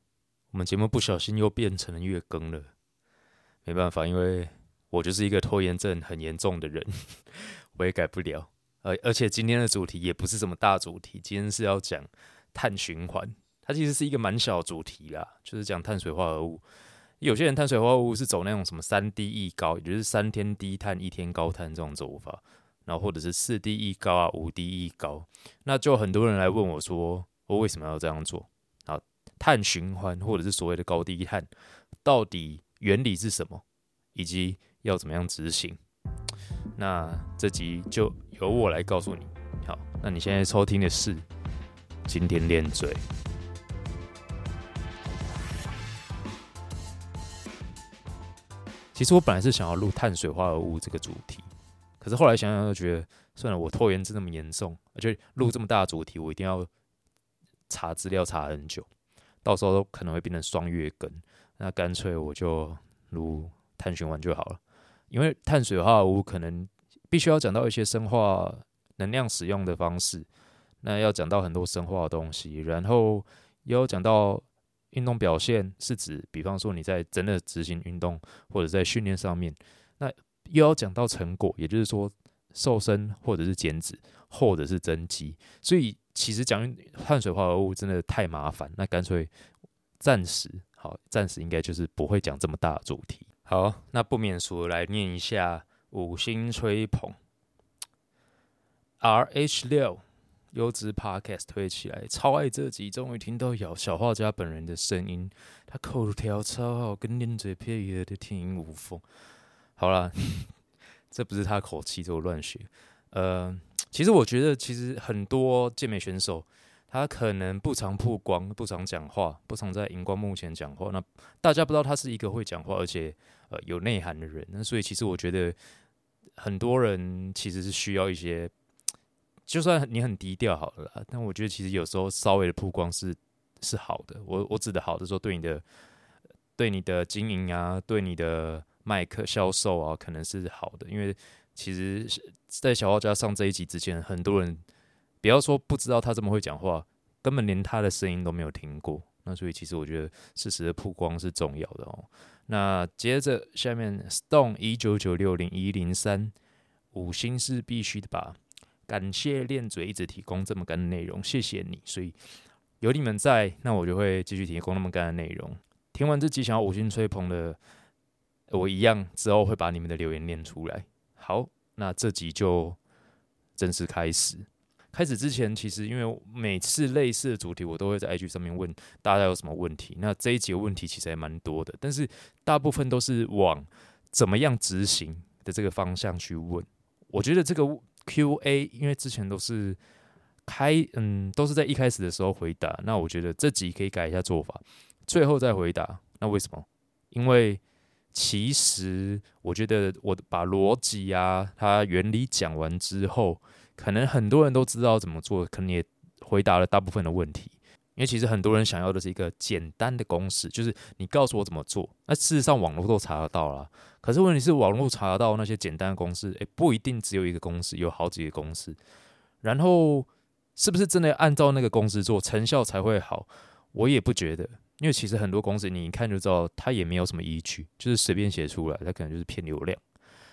我们节目不小心又变成了月更了，没办法，因为我就是一个拖延症很严重的人，我也改不了。而而且今天的主题也不是什么大主题，今天是要讲碳循环，它其实是一个蛮小主题啦，就是讲碳水化合物。有些人碳水化合物是走那种什么三低一高，也就是三天低碳一天高碳这种走法，然后或者是四低一高啊五低一高，那就很多人来问我说，我为什么要这样做？碳循环或者是所谓的高低碳，到底原理是什么，以及要怎么样执行？那这集就由我来告诉你。好，那你现在收听的是今天练嘴。其实我本来是想要录碳水化合物这个主题，可是后来想想又觉得，算了，我拖延症那么严重，而且录这么大的主题，我一定要查资料查很久，到时候可能会变成双月更，那干脆我就如碳循环就好了。因为碳水化合物可能必须要讲到一些生化能量使用的方式，那要讲到很多生化的东西，然后也要讲到。运动表现是指，比方说你在真的执行运动或者在训练上面，那又要讲到成果，也就是说瘦身或者是减脂或者是增肌。所以其实讲碳水化合物真的太麻烦，那干脆暂时好，暂时应该就是不会讲这么大的主题。好，那不免俗来念一下五星吹捧，R H 六。优质 Podcast 推起来，超爱这集，终于听到小小画家本人的声音，他口条超好，跟练嘴配乐的天衣无缝。好了，这不是他口气，就乱学。呃，其实我觉得，其实很多健美选手，他可能不常曝光，不常讲话，不常在荧光幕前讲话。那大家不知道他是一个会讲话，而且呃有内涵的人。那所以其实我觉得，很多人其实是需要一些。就算你很低调好了，但我觉得其实有时候稍微的曝光是是好的。我我指的好的说，对你的对你的经营啊，对你的麦克销售啊，可能是好的。因为其实，在小画家上这一集之前，很多人不要说不知道他这么会讲话，根本连他的声音都没有听过。那所以其实我觉得适时的曝光是重要的哦。那接着下面，Stone 一九九六零一零三五星是必须的吧？感谢练嘴一直提供这么干的内容，谢谢你。所以有你们在，那我就会继续提供那么干的内容。听完这集想要五星吹捧的，我一样之后会把你们的留言念出来。好，那这集就正式开始。开始之前，其实因为每次类似的主题，我都会在 IG 上面问大家有什么问题。那这一集问题其实还蛮多的，但是大部分都是往怎么样执行的这个方向去问。我觉得这个。Q&A，因为之前都是开，嗯，都是在一开始的时候回答。那我觉得这集可以改一下做法，最后再回答。那为什么？因为其实我觉得我把逻辑啊、它原理讲完之后，可能很多人都知道怎么做，可能也回答了大部分的问题。因为其实很多人想要的是一个简单的公式，就是你告诉我怎么做。那事实上网络都查得到了，可是问题是网络查得到那些简单的公式，诶，不一定只有一个公式，有好几个公式。然后是不是真的按照那个公式做，成效才会好？我也不觉得，因为其实很多公式你一看就知道，它也没有什么依据，就是随便写出来，它可能就是骗流量。